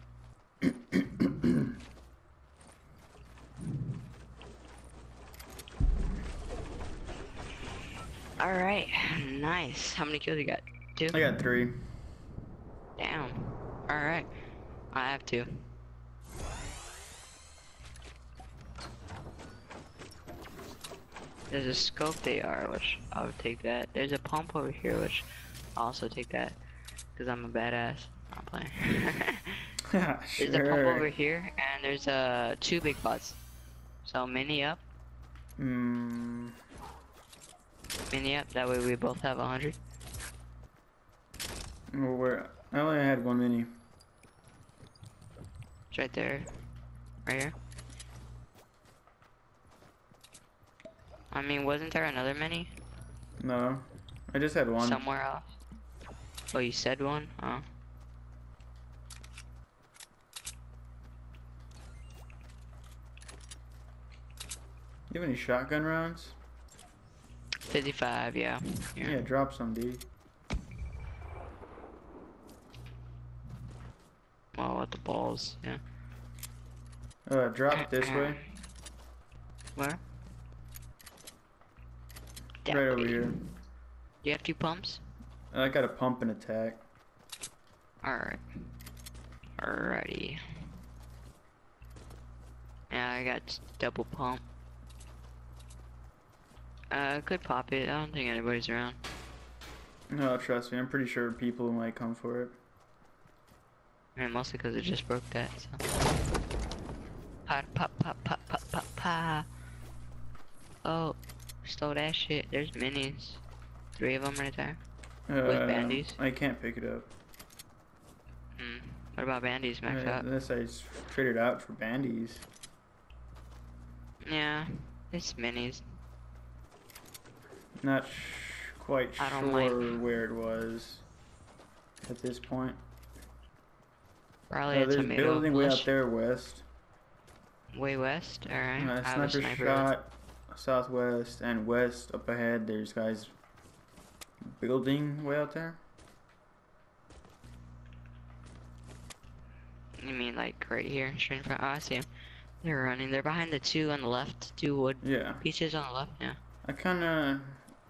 Alright, nice. How many kills you got? Two? I got three. Damn. Alright. I have two. There's a scope AR, which I would take that. There's a pump over here, which I'll also take that. Because I'm a badass. I'm playing. there's a pump over here, and there's uh, two big pots. So mini up, Mm, mini up. That way we both have a hundred. well, where? I only had one mini. It's right there. Right here. I mean, wasn't there another mini? No, I just had one. Somewhere else? Oh, you said one? Oh. You have any shotgun rounds? 55, yeah. Yeah, Yeah. drop some, dude. Well, with the balls, yeah. Uh, drop it this way. Where? Right over Do here. you have two pumps? I got a pump and attack. Alright. Alrighty. Yeah, I got double pump. Uh, could pop it. I don't think anybody's around. No, trust me. I'm pretty sure people might come for it. And mostly because it just broke that, so. Pop, pop, pop, pop, pop, pop, pop. Oh, stole that shit. There's minis. Three of them right there. Uh, bandies? I can't pick it up. Hmm. What about bandies, max Uh, up? Unless I traded out for bandies. Yeah, it's minis. Not sh- quite I sure like- where it was at this point. Probably a there's a tomato. building way bush. out there west. Way west. All right. Uh, a sniper sniper. shot southwest and west up ahead. There's guys building way out there. You mean like right here, straight in front? Oh, I see 'em. They're running. They're behind the two on the left. Two wood Yeah, pieces on the left. Yeah. I kind of.